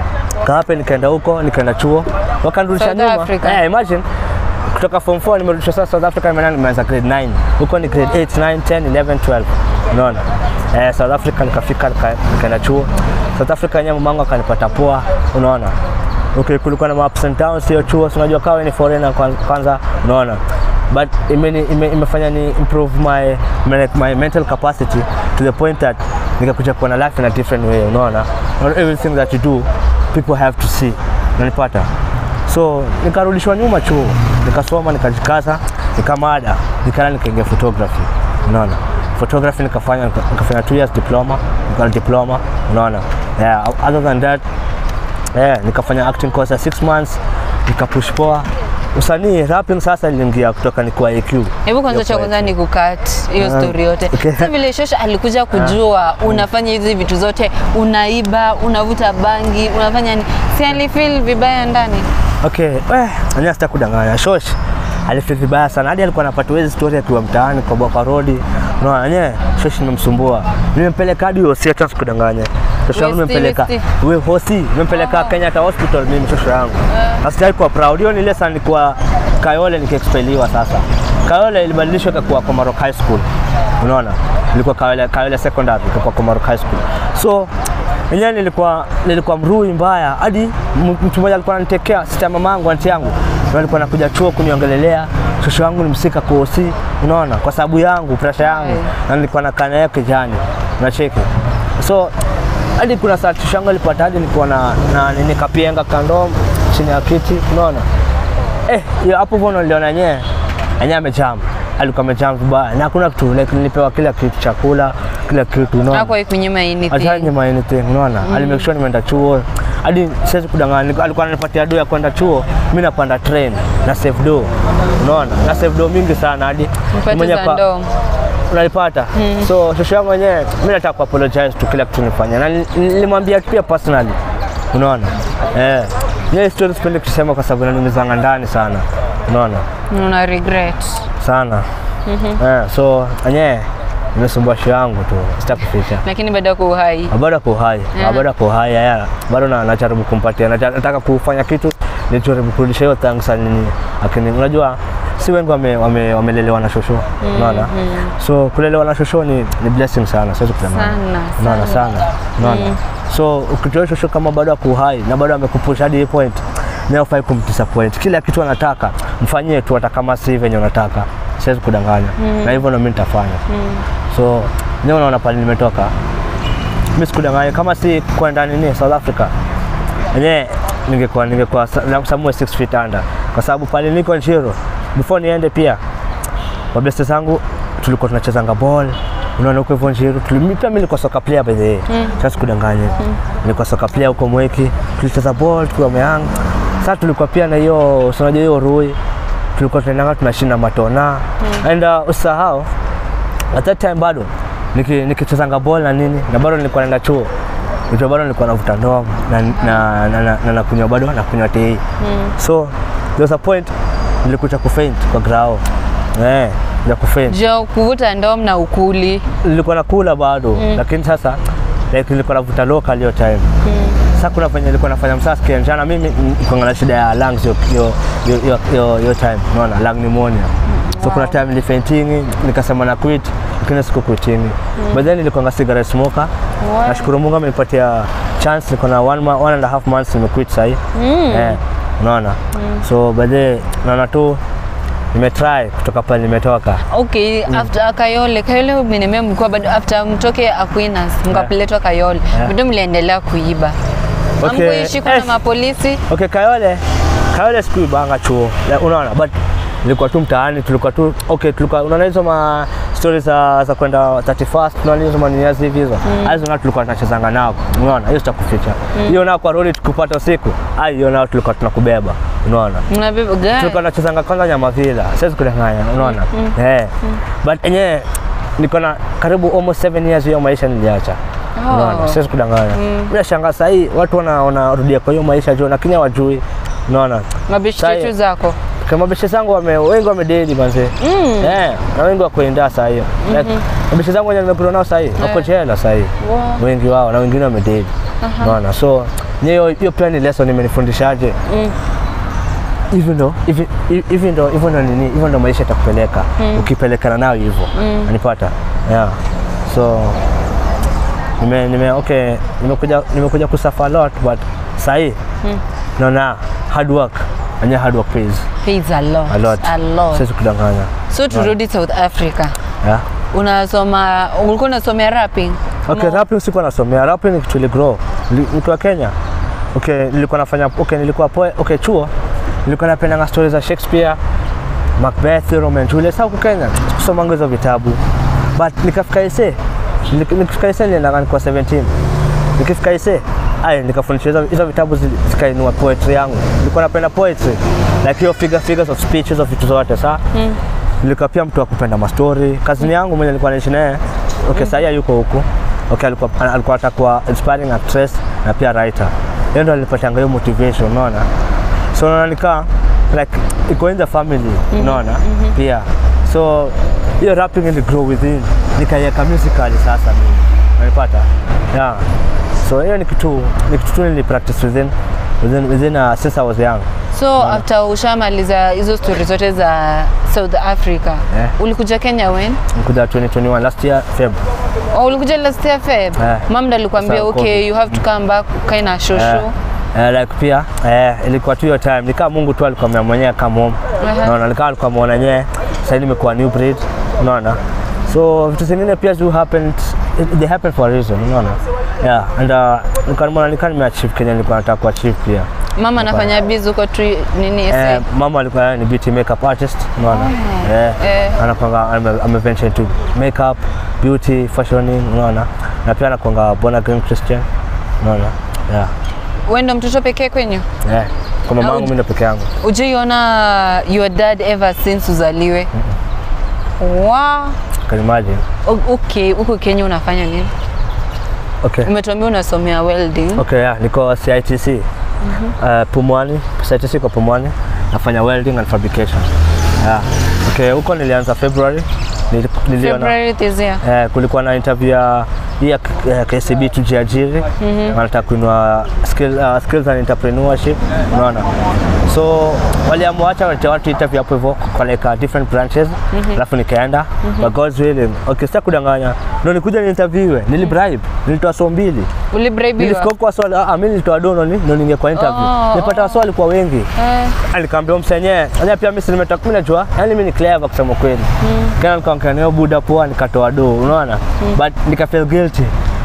kawape nikaenda huko nikaenda chuo. Wakanirudisha South nyuma. Africa. eh, imagine kutoka form 4 nimerudishwa sasa South Africa nimeanza grade 9 huko ni grade 8 9 10 11 12 unaona? Eh, South Africa nikafika nikaenda chuo South Africa yenyewe mamangu akanipata poa unaona. Okay, kulikuwa na ups and downs hiyo chuo unajua kawa ni foreigner kwan- kwanza unaona. But imeni, ime, imefanya ni improve my, my, my mental capacity to the point that nikakuja kuona life in a different way unaona. Not everything that you do people have to see. Unanipata? So nikarudishwa nyuma chuo nikasoma nikajikaza nikamada nikala nikaingia photography unaona. Photography nikafanya nikafanya two years diploma nikala diploma unaona yeah, other than that yeah, nikafanya acting course ya 6 months nikapush poa usanii rapping sasa iliingia kutoka nikuwa EQ. Hebu kwanza cha kwanza ni kukat hiyo Ah, story yote. okay. Sasa vile Shosha alikuja kujua unafanya hizi vitu zote, unaiba, unavuta bangi, unafanya ni si alifeel vibaya ndani? Okay, eh, anya sita kudanganya. Alifeel vibaya sana. Hadi alikuwa anapata hizo story akiwa mtaani kwa Bwaka Road. Unaona, nye shoshi nimemsumbua. Nimempeleka hadi hosi hata sikudanganya. Shosho yangu nimempeleka. we hosi, nimempeleka Kenyatta Hospital mimi shosho yangu. asitaki kuwa proud. Hiyo ni ile sana nilikuwa Kayole nikiexpeliwa sasa. Kayole ilibadilishwa ikakuwa Komarok High School. Unaona? Ilikuwa Kayole Kayole Secondary ikakuwa Komarok High School. So nilikuwa nilikuwa mrui mbaya hadi mtu mmoja alikuwa ananitekea sita mamangu anti yangu ndio nakuja chuo kuniongelelea. Shosho yangu nimsika kuosi, unaona? Kwa sababu yangu presha yangu. Na nilikuwa nakaa naye kijani nacheki so hadi kuna saa shosho yangu alipata hadi nilikuwa na, na nini kapienga kando chini ya kiti unaona? Eh hiyo hapo vono niliona yenyewe. Yenyewe amechama alikuwa amechama vibaya. Na hakuna kitu like nilipewa kila kitu chakula kila kitu unaona? Hapo kunyima anything. Ashanyima anything, unaona? Mm. Alimake sure nimeenda chuo. Hadi siwezi kudanganya, alikuwa ananipatia do ya kwenda chuo, mimi napanda train na save do. Unaona? Na save do mingi sana hadi mwenye pa- unalipata. So shosho yangu mwenyewe mimi nataka ku apologize tu kila kitu nifanya. Na nil- nilimwambia pia personally. Unaona? Eh. Yeye story sipendi kusema kwa sababu inanimizanga ndani sana. Unaona? Una regret. Sana. Eh, so yenyewe nimesumbua shosho yangu tu, sitakuficha. Lakini bado uko uhai. bado uko uhai, Yeah. bado uko uhai. ya bado na najaribu kumpatia nataka kufanya kitu nijaribu kurudisha hiyo thanks nini lakini unajua si wengi wame, wame, wamelelewa na shosho unaona so kulelewa na shosho ni, ni blessing sana siwezi kusema Sana, unaona sana. unaona. Mm. so ukitoa shosho kama bado ako hai na bado amekupush hadi hii point nayo ufai kumdisappoint kila kitu anataka mfanyie tu hata kama si venye unataka siwezi kudanganya na hivyo ndio mimi nitafanya so ne unaona pale nimetoka. Mimi sikudanganya kama si kwenda nini South Africa. Yenyewe ningekuwa ningekuwa somewhere 6 feet under. Kwa sababu pale niko Nchiro before niende pia mabeste zangu tulikuwa tunachezanga ball. Unaona huko hivyo Nchiro Tuli- mi- pia mimi nilikuwa soka player by the way. Sasa sikudanganya nilikuwa soka player huko Mweki. Tulicheza ball tukiwa meanga sasa tulikuwa pia na hiyo unajua hiyo rui. Tulikuwa tunaendanga tunashinda matona. And uh, usahau at that time bado niki- nikichezanga ball na nini na bado nilikuwa naenda chuo. Ndio bado nilikuwa navuta ndoa na na na, na, na, nakunywa bado nakunywa tei so there was a point nilikuja kufaint kwa grao. Eh ya kufaint. Jo kuvuta ndoa na ukuli. nilikuwa nakula bado lakini sasa like nilikuwa navuta local hiyo time. Sasa kuna fanya nilikuwa nafanya msasikia njana mimi niko na shida ya lungs hiyo- hiyo hiyo time. Unaona lung pneumonia so kuna time nilifaintingi nikasema na quit lakini siku quitini but then nilikuwa cigarette smoker Wow. nashukuru Mungu amenipatia chance niko na one, one and a half months nimequit sahi eh unaona so by the naona tu nimetry kutoka pale nimetoka Okay, after Kayole, Kayole umeniambia mlikuwa bado after mtoke Aquinas mkapeletwa Kayole. Yeah. Bado mliendelea kuiba. Okay, Hamkuishikwa kuna yes. mapolisi? Okay, Kayole, Kayole sikuibanga chuo, unaona but nilikuwa tu mtaani, tulikuwa tu okay, tulikuwa unaona hizo ma stories za, za kwenda 31st, unaona hizo maniazi hivi hizo hizo nao tulikuwa tunachezanga nao, unaona hiyo sitakuficha hiyo nao kwa roli tukupata usiku, ai hiyo nao tulikuwa tunakubeba, unaona Mnabeba gani? tulikuwa tunachezanga kwanza nyama vila, siwezi kudanganya, unaona eh, but yenyewe niko na karibu almost 7 years hiyo maisha niliacha. Oh. Unaona, siwezi kudanganya. bila nashangaa saa hii watu wana- wanarudia kwa hiyo maisha juu, lakini hawajui. Unaona, Mabishi chetu zako. Kama beshe zangu wame, wengi wamededi manze. Mm. yeah, na wengi wakuenda saa hiyo like, mabeshe zangu wenye nimekutana nao saa hii wako jela saa hii Wow. wengi wao na wengine wamededi. Naona so hiyo hiyo pia ni lesson imenifundishaje? Mm. hivyo ndo hivyo ndo hivyo ndo nini hivyo ndo maisha itakupeleka. Ukipelekana nayo hivyo Anipata yeah. So nime, nime okay nimekuja nimekuja kusafa a lot but sahi naona hard work enye hard work pays Pays a lot. a lot A lot. Sasa kudanganya So turudi South Africa. yeah. Unasoma ulikuwa unasomea rapping? Okay, no. rapping sikuwa nasomea. Rapping ni kitu grow. Nikiwa Kenya. Okay, nilikuwa nafanya okay, nilikuwa poe, okay, chuo. Nilikuwa napenda story za Shakespeare, Macbeth, Romeo and Juliet. Sasa Kenya kusoma hizo vitabu. But nikafika ise. Nikifika ise nilienda nilikuwa 17. Nikifika ise ai nikafundisha hizo- vitabu zikainua poetry yangu. Nilikuwa napenda poetry. Like hiyo figure figures of speech hizo vitu zote saa. Mm. Nilikuwa pia mtu wa kupenda mastori. Kazini yangu mwenye nilikuwa naishi naye. Okay, sasa yuko huku. Okay, alikuwa alikuwa atakuwa inspiring actress na pia writer. Yeye ndo alipatanga hiyo motivation, unaona? So unaona nikaa like iko in the family, unaona? Pia. So hiyo rapping ili grow within. Nikaiweka musically sasa mimi. Unanipata? Yeah. So hiyo ni kitu ni kitu tu nili practice within within within uh, since I was young. So after ushamaliza hizo story zote za South Africa, Yeah. ulikuja Kenya when? Nikuja 2021 last year Feb. Oh, ulikuja last year Feb? Yeah. Mam ndo alikwambia okay, COVID. you have to come back kind of show yeah. show Uh, like pia eh, ilikuwa tu hiyo time nikaa Mungu tu alikuwa amemwonyea mwenyewe kama home -huh. naona nikaa alikuwa amemwona nyewe sasa nimekuwa new breed unaona so vitu zingine pia zu happened it- they happen for a reason unaona yeah and uh, nikanimwona nikaa nimeachieve Kenya nilikuwa nataka kuachieve pia. Mama anafanya biz huko tu nini eh, mama alikuwa ni beauty makeup artist unaona? Eh, Eh. Anapanga ame- ameventure into makeup beauty fashioning unaona? Na pia anakwanga born again Christian unaona? Yeah. Wewe ndo mtoto pekee kwenyu? yeah kwa mama Au- yangu mimi ndo peke yangu. Ujaiona your dad ever since uzaliwe? Wow. can imagine Okay, huko Kenya unafanya nini? okay Umetuambia unasomea welding. Okay, yeah, niko CITC uh, Pumwani, CITC kwa Pumwani, nafanya welding and fabrication. Yeah. Okay, huko nilianza February. Nili- Niliona February this year. eh, kulikuwa na interview ya ya KCB tujiajiri. Mm -hmm. wanataka kuinua skill, uh, skills and entrepreneurship, unaona. So waliamwacha acha walete watu interview hapo hivyo kwa like uh, different branches, alafu nikaenda but God's willing. Okay, sita kudanganya, ndo nikuja ni interviewe, nilibribe, nilitoa so mbili Ulibraibiwa? Nilifika kwa swali, ah, mimi nilitoa dono ni ndo ninge kwa interview. Oh, Nilipata swali kwa wengi. Eh. Alikamwambia msenye, anya pia mimi nimetoka mimi najua, yani mimi ni clever kusema kweli. Kana nikamwambia nayo buda poa nikatoa do, unaona? But nika feel guilty.